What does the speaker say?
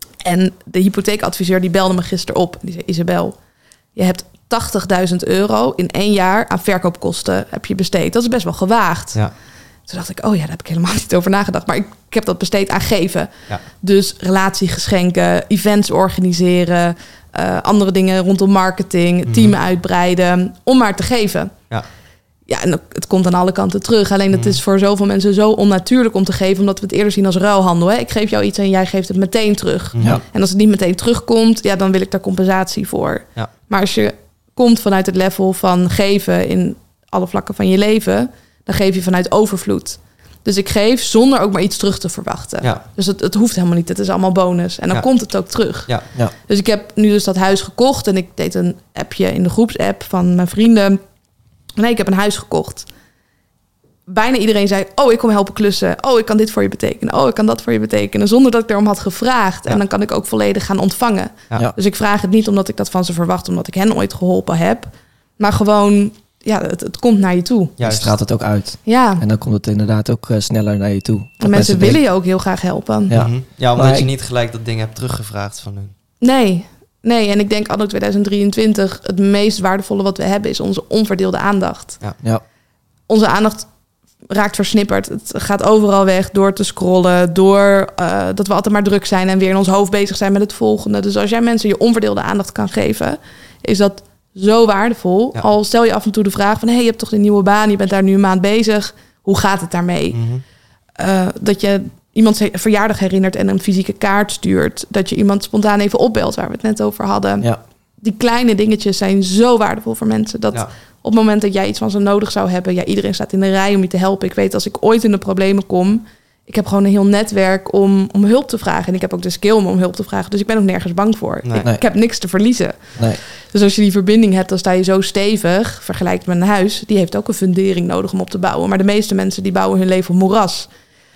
En de hypotheekadviseur die belde me gisteren op. Die zei, Isabel, je hebt 80.000 euro in één jaar aan verkoopkosten heb je besteed. Dat is best wel gewaagd. ja, Toen dacht ik, oh ja, daar heb ik helemaal niet over nagedacht. Maar ik, ik heb dat besteed aan geven. Ja. Dus relatiegeschenken, events organiseren, eh, andere dingen rondom marketing, Mhm. team uitbreiden, om maar te geven. Ja. Ja, en het komt aan alle kanten terug. Alleen het Mhm. is voor zoveel mensen zo onnatuurlijk om te geven, omdat we het eerder zien als ruilhandel. Hè? Ik geef jou iets en jij geeft het meteen terug. Ja. En als het niet meteen terugkomt, ja, dan wil ik daar compensatie voor. Ja. Maar als je komt vanuit het level van geven in alle vlakken van je leven, dan geef je vanuit overvloed. Dus ik geef zonder ook maar iets terug te verwachten. ja, Dus het, het hoeft helemaal niet. Het is allemaal bonus. En dan Ja. komt het ook terug. Ja. Ja. Dus ik heb nu dus dat huis gekocht. En ik deed een appje in de groepsapp van mijn vrienden. Nee, ik heb een huis gekocht. Bijna iedereen zei, oh, ik kom helpen klussen. Oh, ik kan dit voor je betekenen. Oh, ik kan dat voor je betekenen. Zonder dat ik erom had gevraagd. En dan kan ik ook volledig gaan ontvangen. Dus ik vraag het niet omdat ik dat van ze verwacht. Omdat ik hen ooit geholpen heb. Maar gewoon, ja, het, het komt naar je toe. Je juist. straalt het ook uit. Ja, En dan komt het inderdaad ook eh, sneller naar je toe. en mensen willen denken- je ook heel graag helpen. Ja. Mhm. ja omdat Maar je ik- niet gelijk dat ding hebt teruggevraagd van hun. Nee, nee. En ik denk anno 2023, het meest waardevolle wat we hebben is onze onverdeelde aandacht. Ja. Onze aandacht raakt versnipperd. Het gaat overal weg door te scrollen, door eh, dat we altijd maar druk zijn en weer in ons hoofd bezig zijn met het volgende. Dus als jij mensen je onverdeelde aandacht kan geven, is dat zo waardevol. Ja. Al stel je af en toe de vraag van, hey, je hebt toch een nieuwe baan, je bent daar nu een maand bezig. Hoe gaat het daarmee? Mhm. Eh, dat je iemand verjaardag herinnert en een fysieke kaart stuurt. Dat je iemand spontaan even opbelt, waar we het net over hadden. Ja. Die kleine dingetjes zijn zo waardevol voor mensen. Dat Ja. op het moment dat jij iets van ze nodig zou hebben, ja, iedereen staat in de rij om je te helpen. Ik weet als ik ooit in de problemen kom, ik heb gewoon een heel netwerk om, om hulp te vragen. En ik heb ook de skill om om hulp te vragen. Dus ik ben ook nergens bang voor. Nee. Ik, Nee. ik heb niks te verliezen. Nee. Dus als je die verbinding hebt, dan sta je zo stevig. Vergelijkt met een huis, die heeft ook een fundering nodig om op te bouwen. Maar de meeste mensen die bouwen hun leven op moeras.